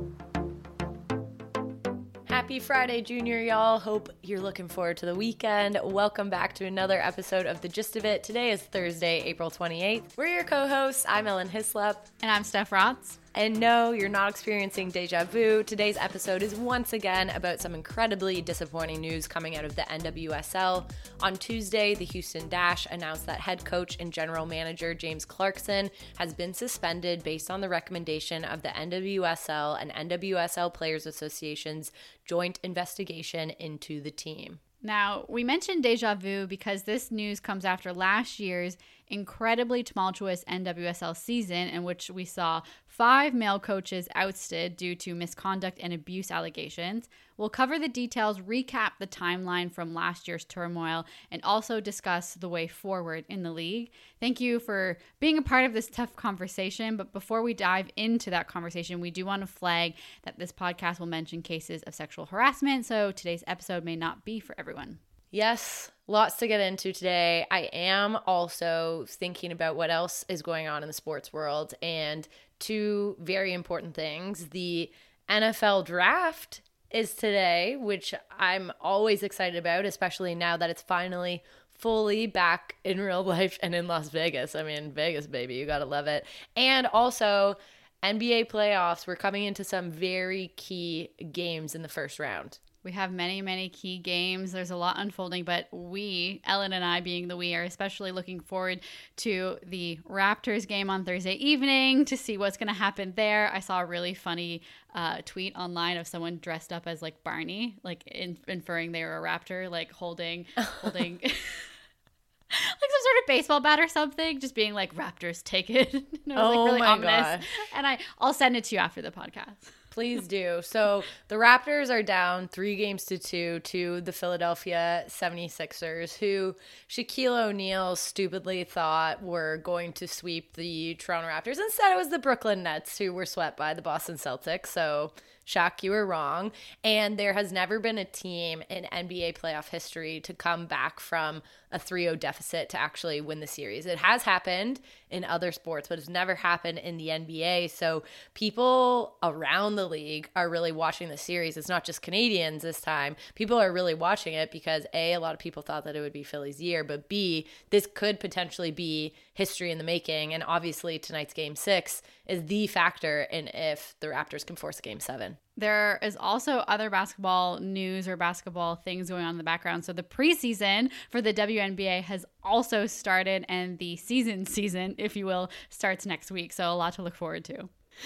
Happy Friday, Junior, y'all. Hope you're looking forward to the weekend. Welcome back to another episode of The Gist of It. Today is Thursday, April 28th. We're your co hosts. I'm Ellen Hyslop. and i'm steph rotz And no, you're not experiencing deja vu. Today's episode is once again about some incredibly disappointing news coming out of the NWSL. On Tuesday, the Houston Dash announced that head coach and general manager James Clarkson has been suspended based on the recommendation of the NWSL and NWSL Players Association's joint investigation into the team. Now, we mentioned deja vu because this news comes after last year's incredibly tumultuous NWSL season, in which we saw five male coaches ousted due to misconduct and abuse allegations. We'll cover the details, recap the timeline from last year's turmoil, and also discuss the way forward in the league. Thank you for being a part of this tough conversation. But before we dive into that conversation, we do want to flag that this podcast will mention cases of sexual harassment, so today's episode may not be for everyone. Yes, lots to get into today. I am also thinking about what else is going on in the sports world and two very important things. The NFL draft is today, which I'm always excited about, especially now that it's finally fully back in real life and in Las Vegas. I mean, Vegas, baby, you got to love it. And also, NBA playoffs, we're coming into some very key games in the first round. We have many, many key games. There's a lot unfolding, but we, Ellen and I being the we, are especially looking forward to the Raptors game on Thursday evening to see what's going to happen there. I saw a really funny uh, tweet online of someone dressed up as like Barney, like in, inferring they were a Raptor, like holding, holding. like some sort of baseball bat or something, just being like Raptors, take it. and it was Oh like really my ominous. gosh. And I, I'll send it to you after the podcast. Please do. So the Raptors are down three games to two to the Philadelphia 76ers, who Shaquille O'Neal stupidly thought were going to sweep the Toronto Raptors. Instead, it was the Brooklyn Nets who were swept by the Boston Celtics. So, Shaq, you were wrong. And there has never been a team in NBA playoff history to come back from a 3 0 deficit to actually win the series. It has happened in other sports, but it's never happened in the NBA. So people around the league are really watching the series. It's not just Canadians this time. People are really watching it because A, a lot of people thought that it would be Philly's year, but B, this could potentially be history in the making. And obviously, tonight's game six is the factor in if the Raptors can force a game seven. There is also other basketball news or basketball things going on in the background. So the preseason for the WNBA has also started, and the season season, if you will, starts next week. So a lot to look forward to.